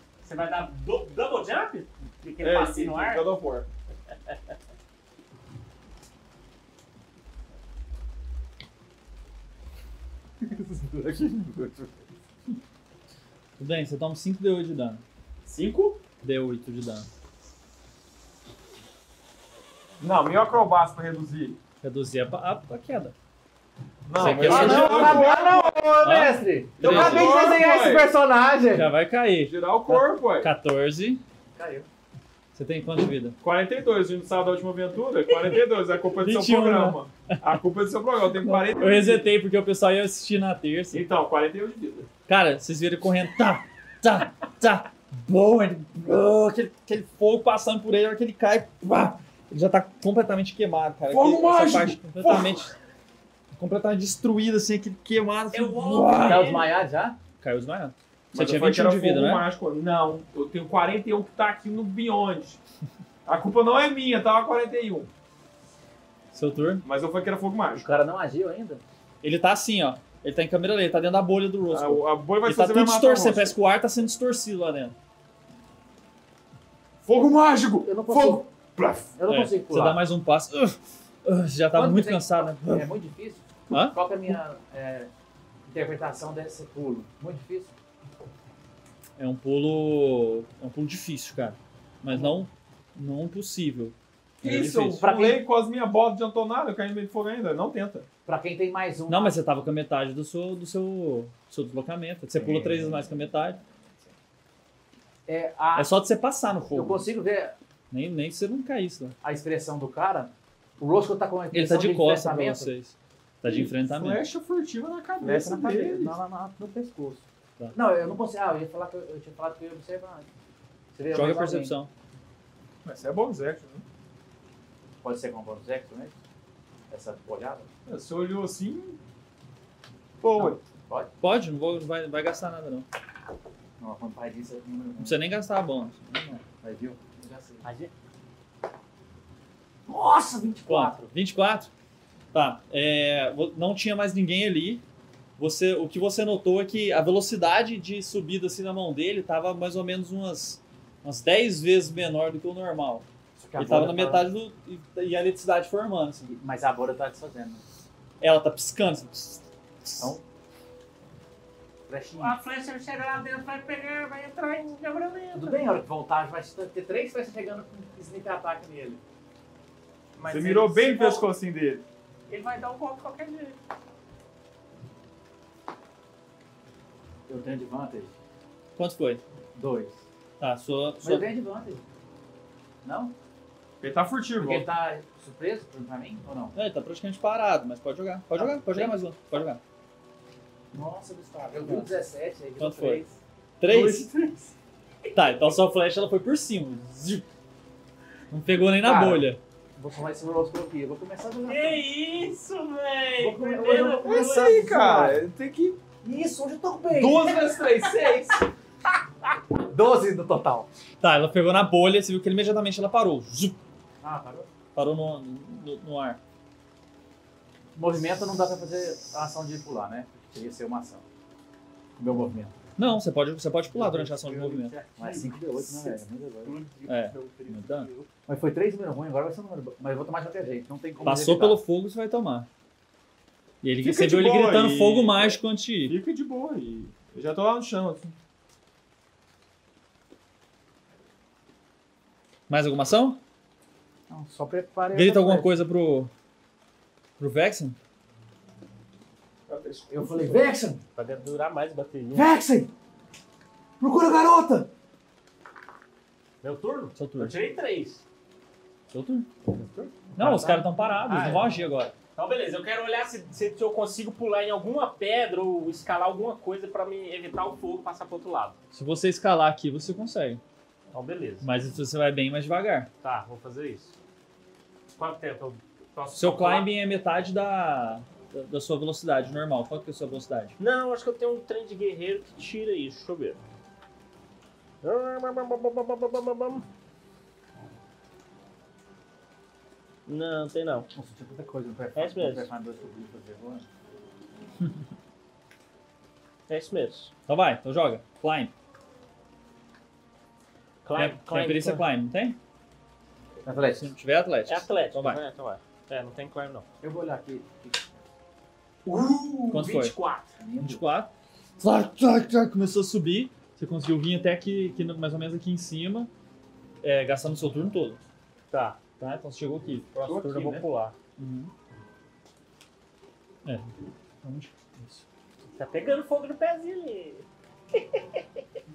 Você vai dar du- double jump? Aquele É, passinho no ar? God of War. Tudo bem, você toma 5 D8 de dano. 5? D8 de dano. Não, meio acrobática pra reduzir. Reduzir a, a, a queda. Não, Você quer eu- Ah, não, eu- não, mestre! Eu acabei de desenhar esse personagem! Já vai cair. Girar o corpo, ué. 14. Caiu. Você tem quanto de vida? 42, a gente sabe da última aventura. 42, é a culpa do 21, seu programa. A culpa é do seu programa, eu tenho 41. né? Eu resetei porque o pessoal ia assistir na terça. Então, 41 de vida. Cara, vocês viram ele correndo. Tá, tá, tá. Boa, ele, oh, aquele, aquele fogo passando por ele, a hora que ele cai. pá, ele já tá completamente queimado, cara. Fogo Aquele- essa mágico! parte completamente. Completamente destruído, assim, aquele queimado. Assim, Eu vou- uá. Caiu desmaiado já? Caiu desmaiado. Você Mas tinha eu falei que 21 de era vida, fogo né? mágico. Não, eu tenho 41 que tá aqui no Beyond. A culpa não é minha, tava 41. Seu turno. Mas eu falei que era fogo O mágico. cara não agiu ainda? Ele tá assim, ó. Ele tá em câmera lenta, tá dentro da bolha do rosto. A, a boi Ah, vai Ele tá fazer vai tudo matar distorcido, o monstro. parece que o ar tá sendo distorcido lá dentro. Fogo mágico! Eu não consigo. fogo! Plaf! Eu não É, consigo Você dá pular. mais um passo. Uh, uh, você já tá Quanto muito tem- cansado, né? É muito difícil? Hã? Qual que é a minha é, interpretação desse pulo? Muito difícil. É um pulo. É um pulo difícil, cara. Mas não, não impossível. Que É isso? Eu difícil. Pra pulei com as minhas bolas de Antonado, eu caí no meio de fogo ainda. Não tenta. Pra quem tem mais um. Não, mas você tava com a metade do seu, do seu, do seu deslocamento. Você pula três vezes mais que a metade. É, a- É só de você passar no eu fogo. consigo ver Nem, nem que você não caísse lá. a expressão do cara. O Roscoe tá com uma Ele tá expressão de costas pra enfrentamento. vocês. Tá de enfrentamento. Flecha furtiva na Desce cabeça na cabeça, dele. na, na- na- no pescoço. Tá. Não, eu não consigo. Ah, eu ia falar que eu, eu tinha falado que eu ia observar. antes. Você veio Joga a mais alguém. percepção. Mas isso é bom, Zé. né? Pode ser com bonus action, né? Essa olhada? Você olhou assim... Pô, ué. Pode? Não, vou, não vai, vai gastar nada, não. Não Não, quando faz isso, eu não, não, precisa nem gastar a bônus. não, mas viu? desgraçado. A gente- Nossa, 24. 24. 24? Tá. é, vo- não tinha mais ninguém ali. Você, o que você notou é que a velocidade de subida assim na mão dele tava mais ou menos umas, umas 10 vezes menor do que o normal. Só que a Ele tava na Bora metade do. E, e a eletricidade formando, assim. Mas a Bora tá desfazendo. Ela tá piscando. assim, pss, pss. Então, Flechinha. A flecha chega lá dentro, vai pegar, vai entrar em Tudo desdobramento. bem, a hora que voltar vai ter três flechas chegando com sneak ataque nele. Mas Você ele mirou bem se no pescocinho dele. volta, Ele vai dar um golpe de qualquer jeito. Eu tenho advantage. Quanto foi? Dois. Tá, sua. Mas sua- eu tenho advantage. Não? Ele tá furtivo. Porque ó. ele tá surpreso pra mim ou não? É, ele tá praticamente parado, mas pode jogar. Pode Tá, jogar, pode jogar tem. mais uma. Pode jogar. Nossa, Gustavo. Eu vi o 17, aí virou Quanto foi? 3. Três? Tá, então sua flecha ela foi por cima. Ziu. Não pegou nem na Cara, bolha. Vou começar esse horoscopia. Vou começar a jogar. Que isso, velho? Vou comer- Primeira hoje eu vou É coisa. isso aí, cara. Tem que. Isso, hoje eu tô bem. 12 vezes 3, 6. 12 no total. Tá, ela pegou na bolha, você viu que ele imediatamente ela parou. Ziu. Ah, parou. Parou no, no, no ar. Movimento não dá pra fazer a ação de pular, né? Teria que ser uma ação. Meu movimento. Não, você pode, você pode pular durante a ação de movimento. Mas 5 de 8, né, velho? Meu Deus. É. não dá? Mas foi 3 número ruim, agora vai ser um número bom. Mas eu vou tomar de qualquer jeito, não tem como. Passou evitar. pelo fogo, você vai tomar. E ele, Fica você de viu ele boa gritando aí. fogo mágico antes de ir. Fica de boa aí. Eu já tô lá no chão. assim. Mais alguma ação? Não, só preparei. Grita outra alguma coisa pro. pro Vexen? Eu falei, Vexen! Pra durar mais um. bateria. Vexen! Procura a garota! Meu turno? Seu turno. Eu tirei 3. Seu turno. Não, os caras estão parados, Ah, não é. vão agir agora. Então, beleza. Eu quero olhar se, se eu consigo pular em alguma pedra ou escalar alguma coisa pra me evitar o fogo e passar pro outro lado. Se você escalar aqui, você consegue. Então, beleza. Mas isso você vai bem mais devagar. Tá, vou fazer isso. Quanto tempo eu Então, posso Seu calcular? climbing é metade da, da, da sua velocidade normal. Qual que é a sua velocidade? Não, acho que eu tenho um trem de guerreiro que tira isso. Deixa eu ver. Não, tem não. Nossa, tinha tanta coisa no É isso mesmo. Prefire 2 que eu vi fazer agora. É isso mesmo. Então vai, então joga. Climb. Tem Climb, a- tem a perícia climb, não tem? Se não Atlético, tiver, atlético. É atlético, Então vai. né? Então vai. É, não tem climb não. eu vou olhar aqui. Uh, Quanto foi? 24. 24. Tlac, tlac, tlac, Começou a subir. Você conseguiu vir até aqui, aqui no- mais ou menos aqui em cima, é, gastando seu turno todo. Tá. Tá? Então você chegou aqui. Uhum. Próximo Tô turno eu aqui, vou né? pular. É. Onde? Isso. Tá pegando fogo no pezinho ali.